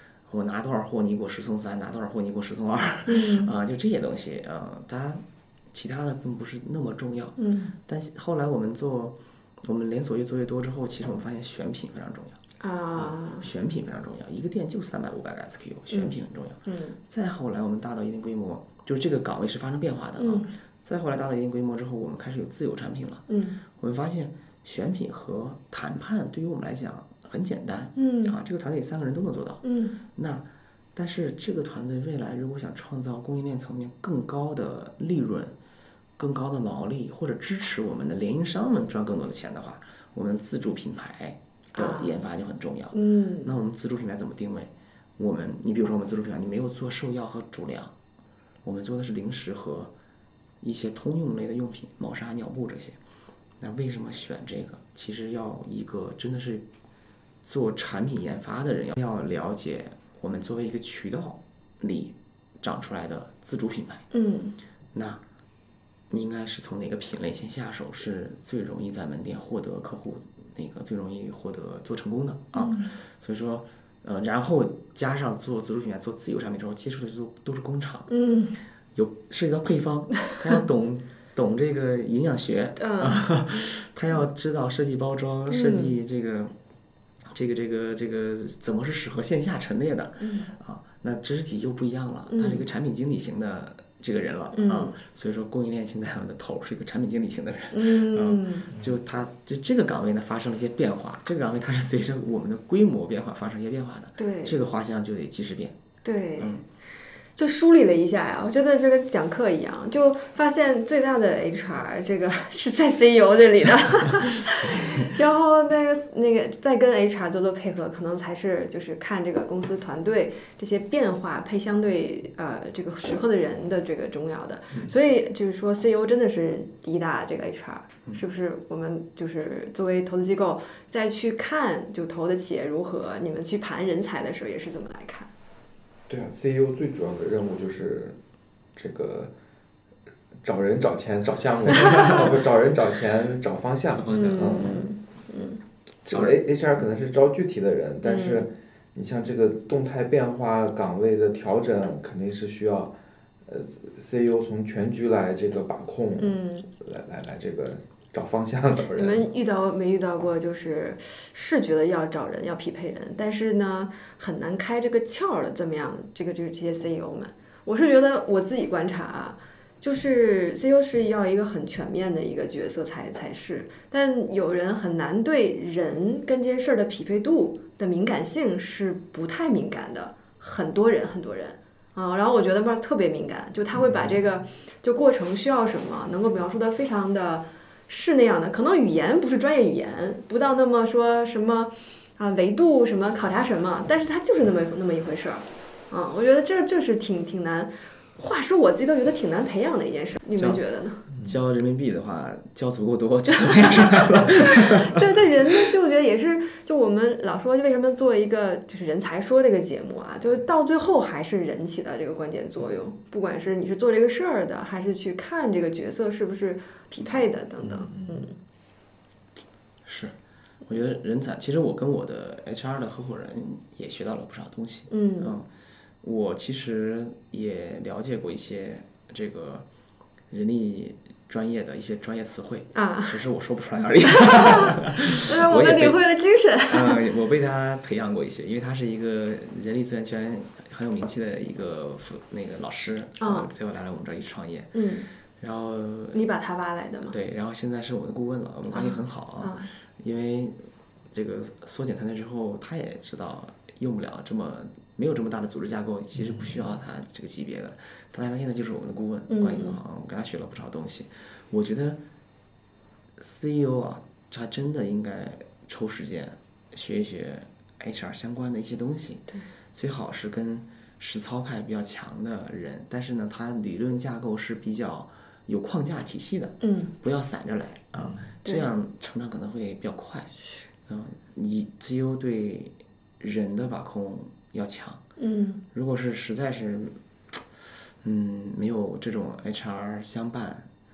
我拿多少货你给我十送三，拿多少货你给我十送二，嗯 啊、就这些东西啊、它其他的并不是那么重要。嗯但是后来我们做，我们连锁越做越多之后，其实我们发现选品非常重要，啊选品非常重要。一个店就三百五百个 SKU，选品很重要。嗯再后来我们大到一定规模，就是这个岗位是发生变化的啊。嗯再后来达到一定规模之后，我们开始有自有产品了。嗯我们发现选品和谈判对于我们来讲很简单，嗯啊，这个团队三个人都能做到。嗯那但是这个团队未来如果想创造供应链层面更高的利润、更高的毛利，或者支持我们的联营商们赚更多的钱的话，我们自主品牌的啊研发就很重要。嗯那我们自主品牌怎么定位？我们，你比如说我们自主品牌，你没有做兽药和主粮，我们做的是零食和一些通用类的用品，猫砂、尿布这些。那为什么选这个？其实要一个真的是做产品研发的人要要了解我们作为一个渠道里长出来的自主品牌，嗯那你应该是从哪个品类先下手是最容易在门店获得客户那个最容易获得做成功的啊？所以说，呃，然后加上做自主品牌、做自有产品之后，接触的都都是工厂，嗯有涉及到配方，他要 懂懂这个营养学，啊嗯 他要知道设计包装、设计这个、这个、这个、这个怎么是适合线下陈列的、嗯啊？那知识体又不一样了，他是一个产品经理型的这个人了、啊嗯，所以说供应链现在我们的头儿是一个产品经理型的人，嗯就他就这个岗位呢发生了一些变化，这个岗位它是随着我们的规模变化发生一些变化的，对这个画像就得及时变。对嗯，就梳理了一下呀，我觉得这个讲课一样，就发现最大的 HR 这个 是在 CEO 这里的，然后那个那个再跟 HR 多多配合，可能才是就是看这个公司团队这些变化配相对呃这个适合的人的这个重要的，所以就是说 CEO 真的是第一大这个 HR，是不是？我们就是作为投资机构再去看就投的企业如何，你们去盘人才的时候也是怎么来看？对啊，CEO 最主要的任务就是这个找人、找钱、找项目， 不找人、找钱、找方向。方向，嗯嗯这个 A H R 可能是招具体的人，但是你像这个动态变化、岗位的调整，肯定是需要呃 C E O 从全局来这个把控，嗯，来来来这个找方向找你人。们遇到没遇到过就是是觉得要找人要匹配人，但是呢很难开这个窍的，怎么样？这个就是这些 CEO 们，我是觉得我自己观察啊。就是 CEO 是要一个很全面的一个角色才才是，但有人很难对人跟这些事儿的匹配度的敏感性是不太敏感的，很多人很多人啊、然后我觉得 Mars 特别敏感，就他会把这个就过程需要什么能够描述的非常的是那样的，可能语言不是专业语言，不到那么说什么啊维度什么考察什么，但是它就是那么那么一回事儿，嗯，我觉得这这是挺挺难，话说我自己都觉得挺难培养的一件事，你们讲觉得呢？ 交人民币的话，交足够多就没有事儿了。对对，人的嗅觉也是，就我们老说为什么做一个就是人才说这个节目啊，就是到最后还是人起的这个关键作用，不管是你是做这个事儿的，还是去看这个角色是不是匹配的等等，嗯是，我觉得人才，其实我跟我的 HR 的合伙人也学到了不少东西。嗯嗯，我其实也了解过一些这个人力专业的一些专业词汇，啊，只是我说不出来 而已。让我我也们领被会了精神。嗯，我被他培养过一些，因为他是一个人力资源圈很有名气的一个辅那个老师，嗯啊，最后来了我们这里创业，嗯，然后你把他挖来的吗？对，然后现在是我的顾问了，我们关系很好啊，啊，因为这个缩减团队之后，他也知道用不了这么没有这么大的组织架构，其实不需要他这个级别的。但他现在就是我们的顾问，关系很好，我跟他学了不少东西。我觉得 CEO 啊，他真的应该抽时间学一学 HR 相关的一些东西，最好是跟实操派比较强的人，但是呢，他理论架构是比较有框架体系的。嗯，不要散着来啊，这对样成长可能会比较快。嗯，你 CEO 对人的把控要强。嗯如果是实在是，嗯，没有这种 HR 相伴，